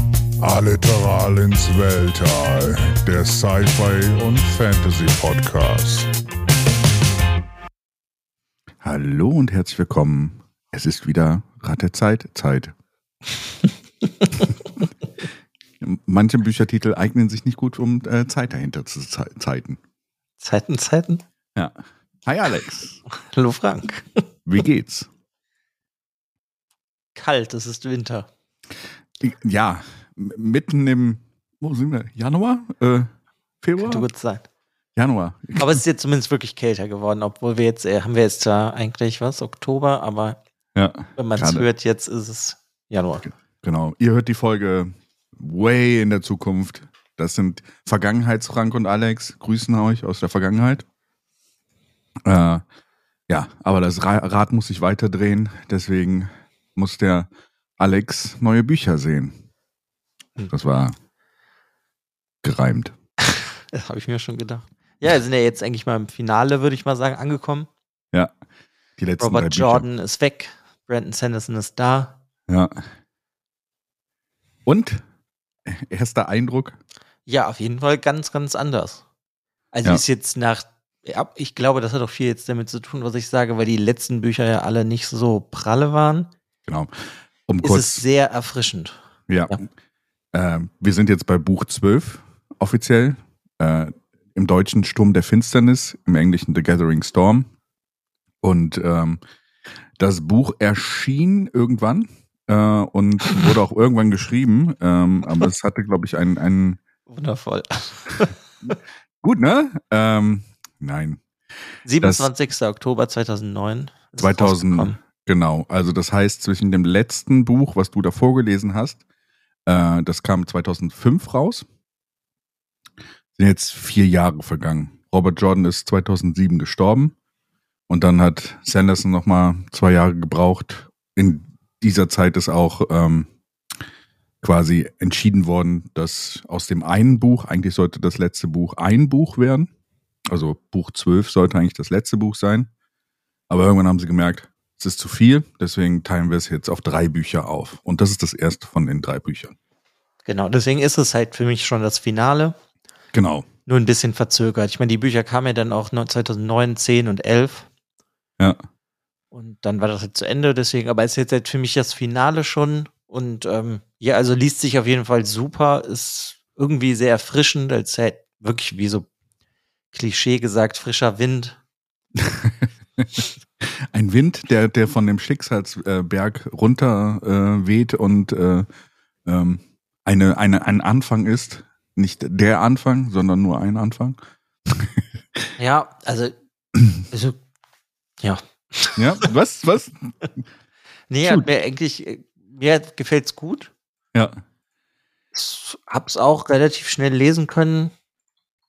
Alliteral ins Weltall, der Sci-Fi und Fantasy Podcast. Hallo und herzlich willkommen. Es ist wieder Rat der Zeit, Zeit. Manche Büchertitel eignen sich nicht gut, um äh, Zeit dahinter zu ze zeiten. Zeiten, Zeiten? Ja. Hi Alex. Hallo Frank. Wie geht's? Kalt, es ist Winter. Ja, mitten im, wo sind wir? Januar? Äh, Februar? Könnte gut sein. Januar. Aber es ist jetzt zumindest wirklich kälter geworden, obwohl wir jetzt, äh, haben wir jetzt zwar eigentlich was, Oktober, aber ja, wenn man es hört, jetzt ist es Januar. Genau. Ihr hört die Folge way in der Zukunft. Das sind Vergangenheitsfrank und Alex. Grüßen euch aus der Vergangenheit. Äh, ja, aber das Rad muss sich weiterdrehen. Deswegen muss der Alex neue Bücher sehen. Hm. Das war gereimt. Das habe ich mir schon gedacht. Ja, wir sind ja jetzt eigentlich mal im Finale, würde ich mal sagen, angekommen. Ja, die letzten Robert Jordan ist weg, Brandon Sanderson ist da. Ja. Und? Erster Eindruck? Ja, auf jeden Fall ganz, ganz anders. Also ja. ist jetzt nach, ich glaube, das hat auch viel jetzt damit zu tun, was ich sage, weil die letzten Bücher ja alle nicht so pralle waren. Genau. Um ist kurz, es sehr erfrischend. Ja. ja. Äh, wir sind jetzt bei Buch 12 offiziell. Äh, Im Deutschen Sturm der Finsternis, im Englischen The Gathering Storm. Und ähm, das Buch erschien irgendwann äh, und wurde auch irgendwann geschrieben. Ähm, aber es hatte, glaube ich, einen, einen Wundervoll. Gut, ne? Ähm, nein. 27. Das, Oktober 2009. 2000, genau. Also das heißt, zwischen dem letzten Buch, was du da vorgelesen hast, äh, das kam 2005 raus, sind jetzt vier Jahre vergangen. Robert Jordan ist 2007 gestorben und dann hat Sanderson nochmal zwei Jahre gebraucht. In dieser Zeit ist auch ähm, quasi entschieden worden, dass aus dem einen Buch, eigentlich sollte das letzte Buch ein Buch werden. Also Buch 12 sollte eigentlich das letzte Buch sein. Aber irgendwann haben sie gemerkt, es ist zu viel, deswegen teilen wir es jetzt auf drei Bücher auf. Und das ist das erste von den drei Büchern. Genau, deswegen ist es halt für mich schon das Finale. Genau. Nur ein bisschen verzögert. Ich meine, die Bücher kamen ja dann auch 2009, 10 und 11. Ja. Und dann war das jetzt zu Ende, deswegen, aber es ist jetzt halt für mich das Finale schon. Und ähm, ja, also liest sich auf jeden Fall super, ist irgendwie sehr erfrischend, als halt wirklich wie so Klischee gesagt, frischer Wind. Ein Wind, der, der von dem Schicksalsberg runter äh, weht und äh, ähm, eine, eine, ein Anfang ist. Nicht der Anfang, sondern nur ein Anfang. ja, also, also ja. Ja, was, was? nee, hat mir eigentlich, mir gefällt's gut. Ja. Ich hab's auch relativ schnell lesen können.